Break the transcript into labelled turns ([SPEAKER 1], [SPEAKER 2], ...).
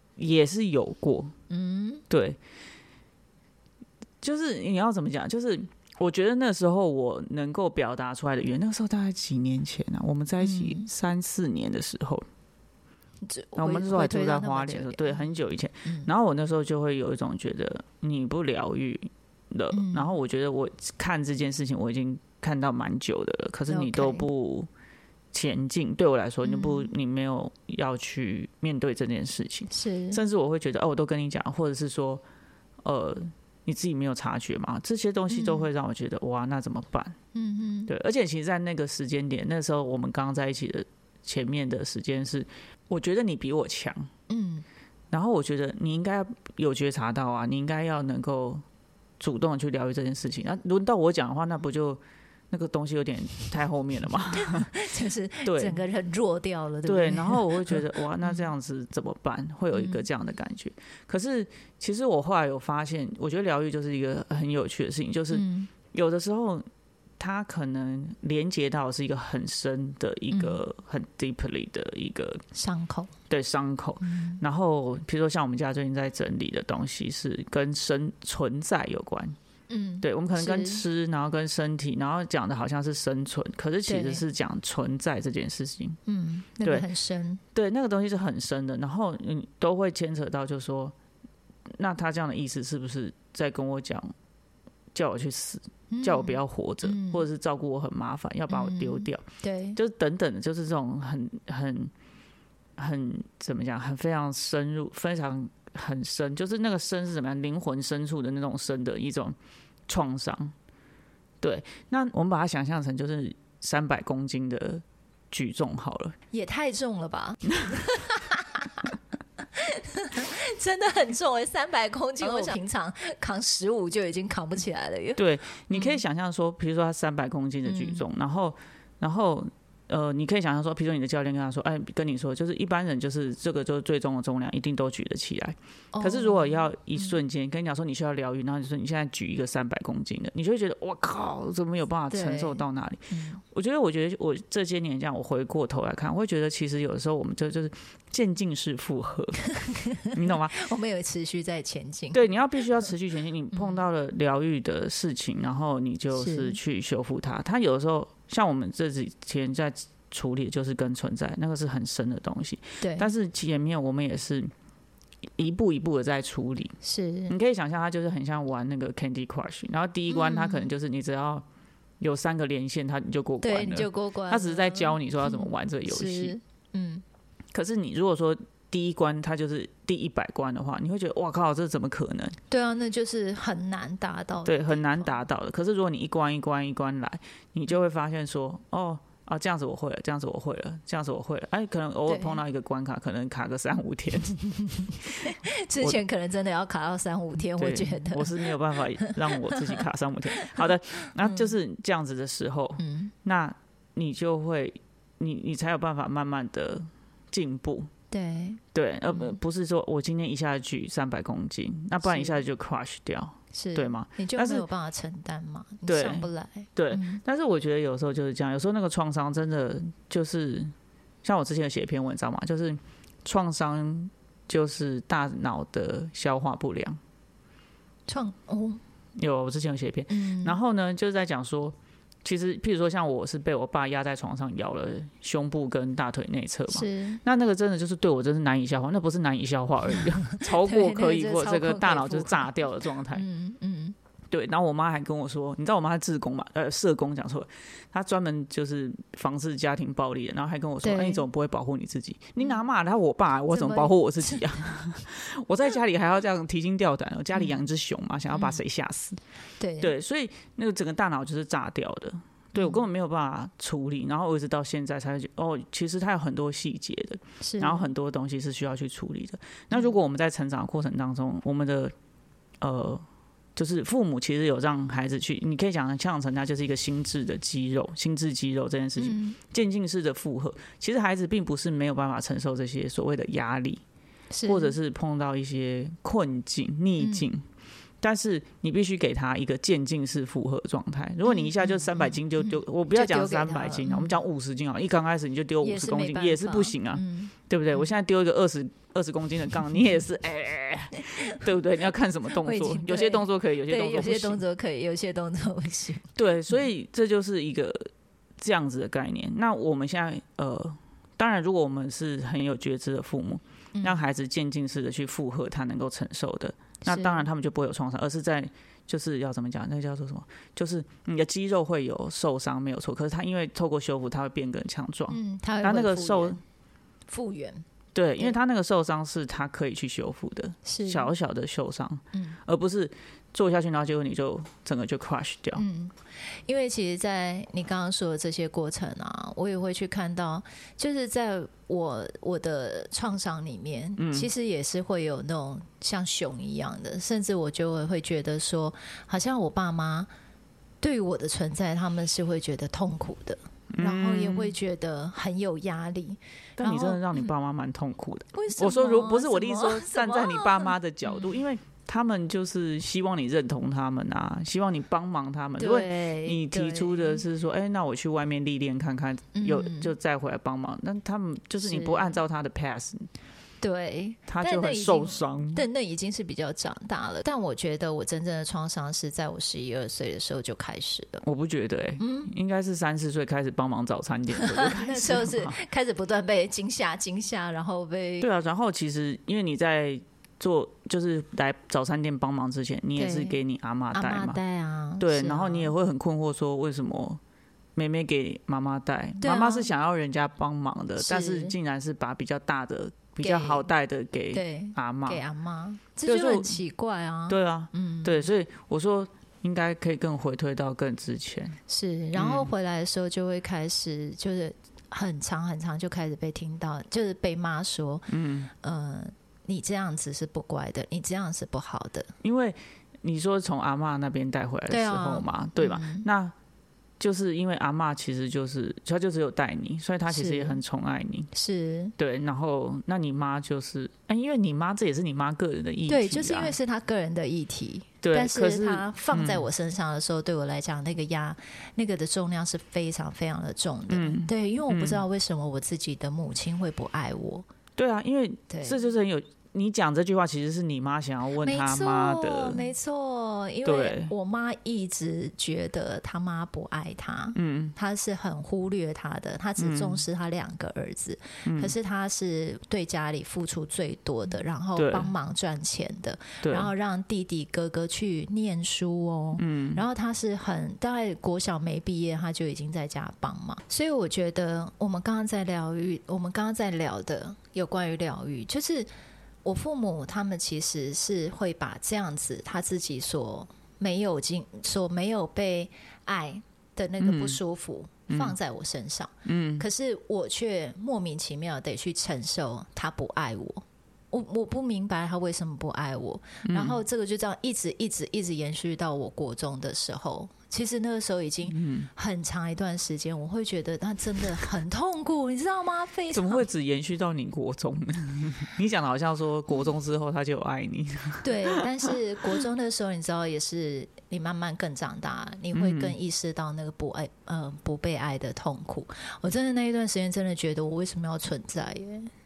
[SPEAKER 1] 也是有过，
[SPEAKER 2] 嗯，
[SPEAKER 1] 对，就是你要怎么讲？就是我觉得那时候我能够表达出来的语言，那个时候大概几年前啊，我们在一起
[SPEAKER 2] 嗯
[SPEAKER 1] 三四年的时候，
[SPEAKER 2] 这
[SPEAKER 1] 那我们那时候还住在花莲对，
[SPEAKER 2] 很
[SPEAKER 1] 很久以前。
[SPEAKER 2] 嗯
[SPEAKER 1] 然后我那时候就会有一种觉得你不疗愈了，
[SPEAKER 2] 嗯
[SPEAKER 1] 然后我觉得我看这件事情我已经看到蛮久的了，可是你都不前进，对我来说你不
[SPEAKER 2] 嗯
[SPEAKER 1] 你没有要去面对这件事情，
[SPEAKER 2] 是
[SPEAKER 1] 甚至我会觉得哦，我都跟你讲，或者是说呃。你自己没有察觉嘛？这些东西都会让我觉得、哇，那怎么办？
[SPEAKER 2] 嗯嗯
[SPEAKER 1] 对，而且其实，在那个时间点，那时候我们刚刚在一起的前面的时间是，我觉得你比我强，
[SPEAKER 2] 嗯
[SPEAKER 1] 然后我觉得你应该有觉察到啊，你应该要能够主动去疗愈这件事情。那轮到我讲的话，那不就那个东西有点太后面了嘛？
[SPEAKER 2] 就是
[SPEAKER 1] 对
[SPEAKER 2] 整个人弱掉了，对不
[SPEAKER 1] 对，
[SPEAKER 2] 对？
[SPEAKER 1] 然后我会觉得 哇，那这样子怎么办？会有一个这样的感觉。可是其实我后来有发现，我觉得疗愈就是一个很有趣的事情，就是
[SPEAKER 2] 嗯
[SPEAKER 1] 有的时候它可能连接到是一个很深的一个
[SPEAKER 2] 嗯
[SPEAKER 1] 很 deeply 的一个
[SPEAKER 2] 伤口，
[SPEAKER 1] 对伤口。然后比如说像我们家最近在整理的东西是跟生存在有关，
[SPEAKER 2] 嗯，
[SPEAKER 1] 对我们可能跟吃，然后跟身体，然后讲的好像是生存，可是其实是讲存在这件事情。
[SPEAKER 2] 嗯，那个
[SPEAKER 1] 对。
[SPEAKER 2] 很深，
[SPEAKER 1] 对，那个东西是很深的，然后你都会牵扯到，就说，那他这样的意思是不是在跟我讲，叫我去死，叫我不要活着，
[SPEAKER 2] 嗯。
[SPEAKER 1] 或者是照顾我很麻烦，要把我丢掉，
[SPEAKER 2] 对，
[SPEAKER 1] 就是等等的，就是这种很很很怎么讲，很非常深入，非常很深，就是那个深是怎么样，灵魂深处的那种深的一种创伤。对，那我们把它想象成就是三百公斤的举重好了。
[SPEAKER 2] 也太重了吧。真的很重哎、三百公斤，我平常扛十五就已经扛不起来了耶。
[SPEAKER 1] 对，你可以想象说，比如说他三百公斤的举重，然后，然后，呃，你可以想象说，譬如说你的教练跟他说，哎，跟你说，就是一般人就是这个就是最终的重量，一定都举得起来。可是如果要一瞬间跟你讲说你需要疗愈，然后你说你现在举一个三百公斤的，你就会觉得我靠，怎么有办法承受到那里？我觉得，我觉得我这些年这样，我回过头来看，我会觉得其实有的时候我们就就是渐进式负荷，你懂吗？
[SPEAKER 2] 我们有持续在前进，
[SPEAKER 1] 对，你要必须要持续前进。你碰到了疗愈的事情，然后你就是
[SPEAKER 2] 是
[SPEAKER 1] 去修复它。它有的时候，像我们这几天在处理，就是跟存在那个是很深的东西。
[SPEAKER 2] 对，
[SPEAKER 1] 但是前面我们也是一步一步的在处理。
[SPEAKER 2] 是
[SPEAKER 1] 你可以想象，它就是很像玩那个 Candy Crush，然后第一关它可能就是你只要有三个连线，它你就过关
[SPEAKER 2] 了，你
[SPEAKER 1] 了。
[SPEAKER 2] 就过关了。
[SPEAKER 1] 它只是在教你说要怎么玩这个游戏。
[SPEAKER 2] 嗯，
[SPEAKER 1] 可是你如果说第一关它就是第一百关的话，你会觉得哇靠，这怎么可能？
[SPEAKER 2] 对啊，那就是很难达到的，
[SPEAKER 1] 对，很难达到的。可是如果你一关一关一关来，你就会发现说，哦。啊，这样子我会了，这样子我会了，这样子我会了。哎，可能偶尔碰到一个关卡，可能卡个三五天。
[SPEAKER 2] 之前可能真的要卡到三五天，我
[SPEAKER 1] 对
[SPEAKER 2] 觉得
[SPEAKER 1] 我是没有办法让我自己卡三五天。好的，那就是这样子的时候，
[SPEAKER 2] 嗯，
[SPEAKER 1] 那你就会，你你才有办法慢慢的进步。
[SPEAKER 2] 对，
[SPEAKER 1] 对，而
[SPEAKER 2] 嗯。
[SPEAKER 1] 不不是说我今天一下子举三百公斤，那不然一下子就 crush 掉，
[SPEAKER 2] 是。
[SPEAKER 1] 对吗？
[SPEAKER 2] 你就没有办法承担嘛，你
[SPEAKER 1] 对。
[SPEAKER 2] 上不来，
[SPEAKER 1] 对，
[SPEAKER 2] 嗯。
[SPEAKER 1] 但是我觉得有时候就是这样，有时候那个创伤真的就是像我之前有写一篇文章嘛，就是创伤就是大脑的消化不良。
[SPEAKER 2] 创哦，
[SPEAKER 1] 有，我之前有写一篇，
[SPEAKER 2] 嗯，
[SPEAKER 1] 然后呢，就是在讲说，其实譬如说像我是被我爸压在床上咬了胸部跟大腿内侧嘛。
[SPEAKER 2] 是
[SPEAKER 1] 那那个真的就是对我真是难以消化，那不是难以消化而已，超过可以
[SPEAKER 2] 个真的超
[SPEAKER 1] 过这个大脑就是炸掉的状态。
[SPEAKER 2] 嗯嗯，
[SPEAKER 1] 对，然后我妈还跟我说，你知道我妈是志工嘛？呃，社工讲错了，她专门就是防治家庭暴力的，然后还跟我说，哎、
[SPEAKER 2] 对
[SPEAKER 1] 你怎么不会保护你自己？你哪骂他我爸，我怎么保护我自己啊？我在家里还要这样提心吊胆，我家里养一只熊嘛，想要把谁吓死？
[SPEAKER 2] 对
[SPEAKER 1] 对，所以那个整个大脑就是炸掉的。对我根本没有办法处理，然后我一直到现在才觉得，哦，其实它有很多细节的，
[SPEAKER 2] 是，
[SPEAKER 1] 然后很多东西是需要去处理的。那如果我们在成长的过程当中，我们的呃，就是父母其实有让孩子去，你可以讲像成家就是一个心智的肌肉，心智肌肉这件事情，
[SPEAKER 2] 嗯，
[SPEAKER 1] 渐进式的负荷，其实孩子并不是没有办法承受这些所谓的压力，或者是碰到一些困境、逆境。但是你必须给他一个渐进式负荷状态。如果你一下就三百斤就丢，我不要讲三百斤啊，
[SPEAKER 2] 嗯
[SPEAKER 1] 我们讲五十斤啊，一刚开始你就丢五
[SPEAKER 2] 也
[SPEAKER 1] 十公斤，也是不行啊。
[SPEAKER 2] 嗯，
[SPEAKER 1] 对不对？我现在丢一个二十二十公斤的杠，你也是哎、对不对？你要看什么动？作有些动作可以，有些动
[SPEAKER 2] 作，有些。动作可以，有些动作不行，
[SPEAKER 1] 对，所以这就是一个这样子的概念。那我们现在呃，当然，如果我们是很有觉知的父母，
[SPEAKER 2] 嗯
[SPEAKER 1] 让孩子渐进式的去负荷他能够承受的，那当然他们就不会有创伤，而是在就是要怎么讲？那个叫做什么？就是你的肌肉会有受伤，没有错。可是它因为透过修复，它会变更强壮。
[SPEAKER 2] 嗯，他会
[SPEAKER 1] 那那个受
[SPEAKER 2] 复原，
[SPEAKER 1] 对，因为
[SPEAKER 2] 对
[SPEAKER 1] 他那个受伤是他可以去修复的，
[SPEAKER 2] 是
[SPEAKER 1] 小小的受伤，
[SPEAKER 2] 嗯
[SPEAKER 1] 而不是做下去，然后结果你就整个就 crush 掉。
[SPEAKER 2] 嗯，因为其实，在你刚刚说的这些过程啊，我也会去看到，就是在我我的创伤里面，
[SPEAKER 1] 嗯
[SPEAKER 2] 其实也是会有那种像熊一样的，甚至我就会会觉得说，好像我爸妈对于我的存在，他们是会觉得痛苦的，然后也会觉得很有压力。
[SPEAKER 1] 但你真的让你爸妈蛮痛苦的。
[SPEAKER 2] 为什么？
[SPEAKER 1] 我说如不是我的意思说，站在你爸妈的角
[SPEAKER 2] 嗯
[SPEAKER 1] 度，因为他们就是希望你认同他们啊，希望你帮忙他们。如果
[SPEAKER 2] 对
[SPEAKER 1] 你提出的是说，哎、那我去外面历练看看，有
[SPEAKER 2] 嗯
[SPEAKER 1] 就再回来帮忙，那他们就是你不按照他的 pass，
[SPEAKER 2] 对，
[SPEAKER 1] 他就很受伤。
[SPEAKER 2] 但那已经是比较长大了。但我觉得我真正的创伤是在我十一二岁的时候就开始了。
[SPEAKER 1] 我不觉得、哎、应该是三四岁开始帮忙早餐店 候
[SPEAKER 2] 是开始不断被惊吓、惊吓，然后被
[SPEAKER 1] 对啊，然后其实因为你在做就是来早餐店帮忙之前，你也是给你阿妈带嘛，
[SPEAKER 2] 带啊，
[SPEAKER 1] 对，然后你也会很困惑说为什么。妹妹给妈妈带，妈妈是想要人家帮忙的，但是
[SPEAKER 2] 是
[SPEAKER 1] 竟然是把比较大的、比较好带的给
[SPEAKER 2] 对
[SPEAKER 1] 阿妈
[SPEAKER 2] 给。阿妈，这就很奇怪啊。
[SPEAKER 1] 对啊，
[SPEAKER 2] 嗯，
[SPEAKER 1] 对，所以我说应该可以更回推到更之前。
[SPEAKER 2] 是。然后
[SPEAKER 1] 嗯
[SPEAKER 2] 回来的时候就会开始，就是很长很长就开始被听到，就是被妈说，
[SPEAKER 1] 嗯，
[SPEAKER 2] 呃，你这样子是不乖的，你这样是不好的，
[SPEAKER 1] 因为你说从阿嬷那边带回来的时候嘛，对吧？
[SPEAKER 2] 嗯
[SPEAKER 1] 那就是因为阿嬷其实就是她就只有带你，所以她其实也很宠爱你。
[SPEAKER 2] 是
[SPEAKER 1] 对，然后那你妈就是，哎、因为你妈这也是你妈个人的议题、啊，
[SPEAKER 2] 对，就是因为是她个人的议题，
[SPEAKER 1] 对，
[SPEAKER 2] 但
[SPEAKER 1] 可
[SPEAKER 2] 是他放在
[SPEAKER 1] 嗯
[SPEAKER 2] 我身上的时候，对我来讲，那个压那个的重量是非常非常的重的。
[SPEAKER 1] 嗯
[SPEAKER 2] 对，因为我不知道为什么我自己的母亲会不爱我。
[SPEAKER 1] 对啊，因为
[SPEAKER 2] 对，
[SPEAKER 1] 这就是很有你讲这句话，其实是你妈想要问
[SPEAKER 2] 没
[SPEAKER 1] 他妈
[SPEAKER 2] 错，
[SPEAKER 1] 的，
[SPEAKER 2] 没错，因为我妈一直觉得他妈不爱他，
[SPEAKER 1] 嗯
[SPEAKER 2] 她是很忽略他的，她只重视他两个儿子，
[SPEAKER 1] 嗯
[SPEAKER 2] 可是他是对家里付出最多的，然后帮忙赚钱的，然后让弟弟哥哥去念书哦。
[SPEAKER 1] 嗯
[SPEAKER 2] 然后他是很大概国小没毕业，他就已经在家帮忙。所以我觉得我们刚刚在疗愈，我们刚刚在聊的有关于疗愈，就是我父母他们其实是会把这样子他自己所没有经所没有被爱的那个不舒服。放在我身上，
[SPEAKER 1] 嗯
[SPEAKER 2] 可是我却莫名其妙得去承受他不爱我，我我不明白他为什么不爱我，
[SPEAKER 1] 嗯
[SPEAKER 2] 然后这个就这样一直一直一直延续到我国中的时候。其实那个时候已经
[SPEAKER 1] 嗯
[SPEAKER 2] 很长一段时间，我会觉得他真的很痛苦，你知道吗？非常
[SPEAKER 1] 怎么会只延续到你国中呢？你讲的好像说国中之后他就有爱你，
[SPEAKER 2] 对，但是国中的时候，你知道，也是你慢慢更长大，你会更意识到那个不爱，呃，不被爱的痛苦。我真的那一段时间，真的觉得我为什么要存在耶？